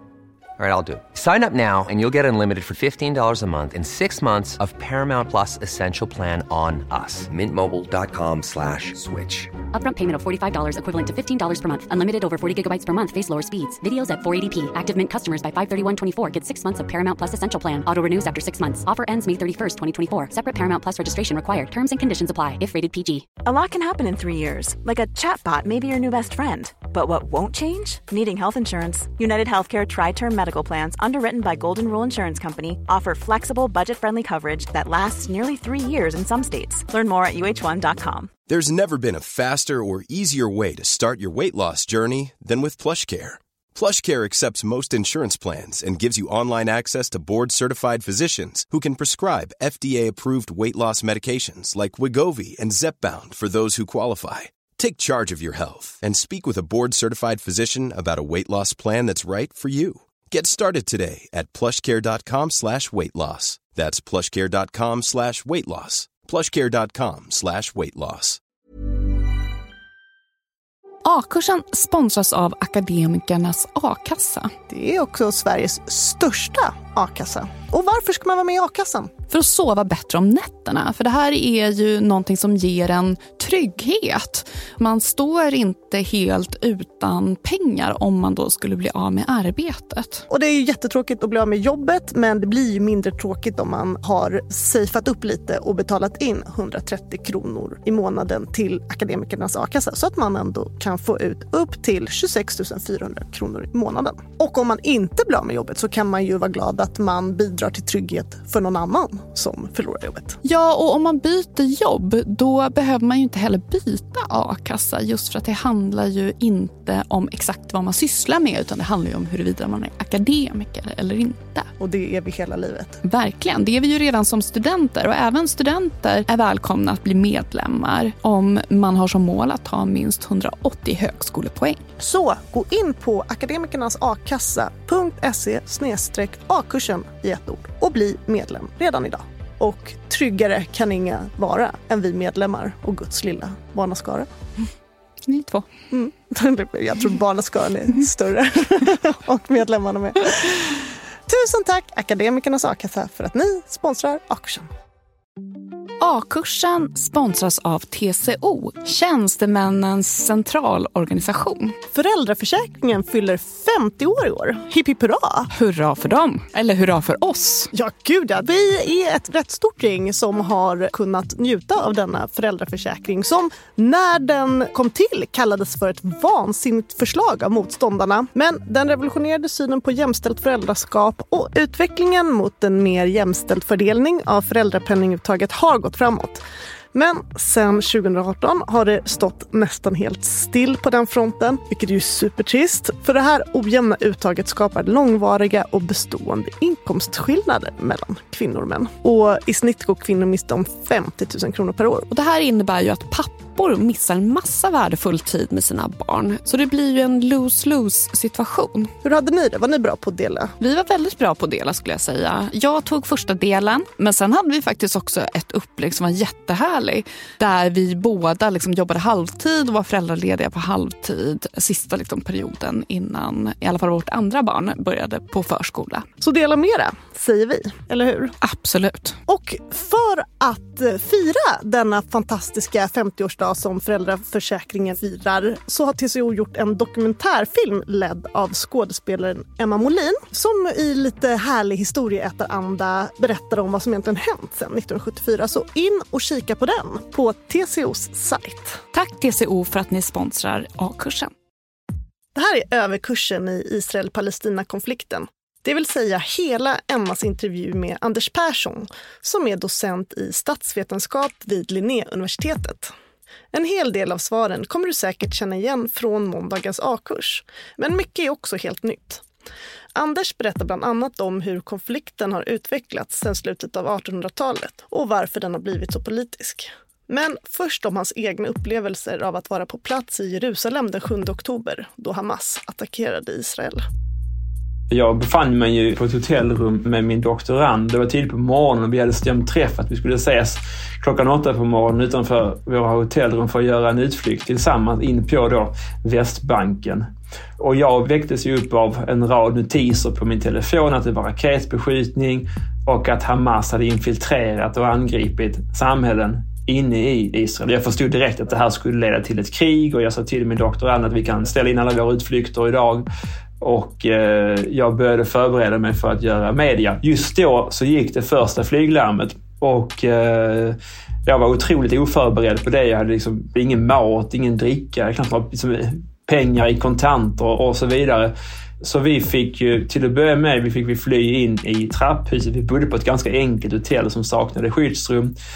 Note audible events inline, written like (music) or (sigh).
All right, I'll do it. Sign up now and you'll get unlimited for $15 a month in six months of Paramount Plus Essential Plan on us. Mintmobile.com slash switch. Upfront payment of $45 equivalent to $15 per month. Unlimited over 40 gigabytes per month. Face lower speeds. Videos at 480p. Active Mint customers by 531.24 get six months of Paramount Plus Essential Plan. Auto renews after six months. Offer ends May 31st, 2024. Separate Paramount Plus registration required. Terms and conditions apply if rated PG. A lot can happen in three years. Like a chatbot may be your new best friend. But what won't change? Needing health insurance. United Healthcare Tri Term Medical Plans, underwritten by Golden Rule Insurance Company, offer flexible, budget friendly coverage that lasts nearly three years in some states. Learn more at uh1.com. There's never been a faster or easier way to start your weight loss journey than with PlushCare. PlushCare accepts most insurance plans and gives you online access to board-certified physicians who can prescribe FDA-approved weight loss medications like Wigovi and Zepbound for those who qualify. Take charge of your health and speak with a board-certified physician about a weight loss plan that's right for you. Get started today at plushcare.com slash weight loss. That's plushcare.com slash weight loss. plushcare.com slash weight loss. A-kursen sponsras av Akademikernas a-kassa. Det är också Sveriges största a-kassa. Och varför ska man vara med i a-kassan? För att sova bättre om nätterna. För det här är ju någonting som ger en trygghet. Man står inte helt utan pengar om man då skulle bli av med arbetet. Och det är ju jättetråkigt att bli av med jobbet men det blir ju mindre tråkigt om man har safeat upp lite och betalat in 130 kronor i månaden till Akademikernas a-kassa så att man ändå kan få ut upp till 26 400 kronor i månaden. Och om man inte blir av med jobbet så kan man ju vara glad att man bidrar till trygghet för någon annan som förlorar jobbet. Ja, och om man byter jobb då behöver man ju inte heller byta a-kassa just för att det handlar ju inte om exakt vad man sysslar med utan det handlar ju om huruvida man är akademiker eller inte. Och det är vi hela livet. Verkligen, det är vi ju redan som studenter och även studenter är välkomna att bli medlemmar om man har som mål att ta minst 180 högskolepoäng. Så gå in på akademikernasakassa.se a-kursen i ett ord och bli medlem redan idag. Och tryggare kan inga vara än vi medlemmar och Guds lilla barnaskara. (laughs) Ni två. Mm. (laughs) Jag tror barnaskaran är (laughs) större och medlemmarna med. Tusen tack Akademikernas a-kassa för att ni sponsrar A-kursen. A-kursen sponsras av TCO, Tjänstemännens centralorganisation. Föräldraförsäkringen fyller 50 år i år. Hipp hipp hurra! Hurra för dem! Eller hurra för oss! Ja, gud ja. Vi är ett rätt stort gäng som har kunnat njuta av denna föräldraförsäkring som när den kom till kallades för ett vansinnigt förslag av motståndarna. Men den revolutionerade synen på jämställt föräldraskap och utvecklingen mot en mer jämställd fördelning av föräldrapenninguttaget har gått framåt. Men sen 2018 har det stått nästan helt still på den fronten, vilket är ju supertrist. För det här ojämna uttaget skapar långvariga och bestående inkomstskillnader mellan kvinnor och män. Och i snitt går kvinnor miste om 50 000 kronor per år. Och det här innebär ju att pappor missar en massa värdefull tid med sina barn. Så det blir ju en lose-lose situation. Hur hade ni det? Var ni bra på att dela? Vi var väldigt bra på att dela skulle jag säga. Jag tog första delen, men sen hade vi faktiskt också ett upplägg som var jättehärlig. Där vi båda liksom jobbade halvtid och var föräldralediga på halvtid sista liksom perioden innan i alla fall vårt andra barn började på förskola. Så dela mera, säger vi. Eller hur? Absolut. Och för att eh, fira denna fantastiska 50-årsdag som föräldraförsäkringen firar så har TCO gjort en dokumentärfilm ledd av skådespelaren Emma Molin som i lite härlig historieätaranda berättar om vad som egentligen hänt sedan 1974. Så in och kika på den på TCOs sajt. Tack TCO för att ni sponsrar A-kursen. Det här är överkursen i Israel-Palestina-konflikten. Det vill säga hela Emmas intervju med Anders Persson som är docent i statsvetenskap vid Linnéuniversitetet. En hel del av svaren kommer du säkert känna igen från måndagens A-kurs. Men mycket är också helt nytt. Anders berättar bland annat om hur konflikten har utvecklats sedan slutet av 1800-talet och varför den har blivit så politisk. Men först om hans egna upplevelser av att vara på plats i Jerusalem den 7 oktober då Hamas attackerade Israel. Jag befann mig ju på ett hotellrum med min doktorand. Det var tidigt på morgonen och vi hade stämt träff att vi skulle ses klockan åtta på morgonen utanför våra hotellrum för att göra en utflykt tillsammans in på då Västbanken. Och jag väcktes ju upp av en rad notiser på min telefon att det var raketbeskjutning och att Hamas hade infiltrerat och angripit samhällen inne i Israel. Jag förstod direkt att det här skulle leda till ett krig och jag sa till min doktorand att vi kan ställa in alla våra utflykter idag. Och eh, jag började förbereda mig för att göra media. Just då så gick det första flyglarmet och eh, jag var otroligt oförberedd på det. Jag hade liksom ingen mat, ingen dricka, knappt liksom, pengar i kontanter och så vidare. Så vi fick ju, till att börja med, vi fick vi fly in i trapphuset. Vi bodde på ett ganska enkelt hotell som saknade skyddsrum.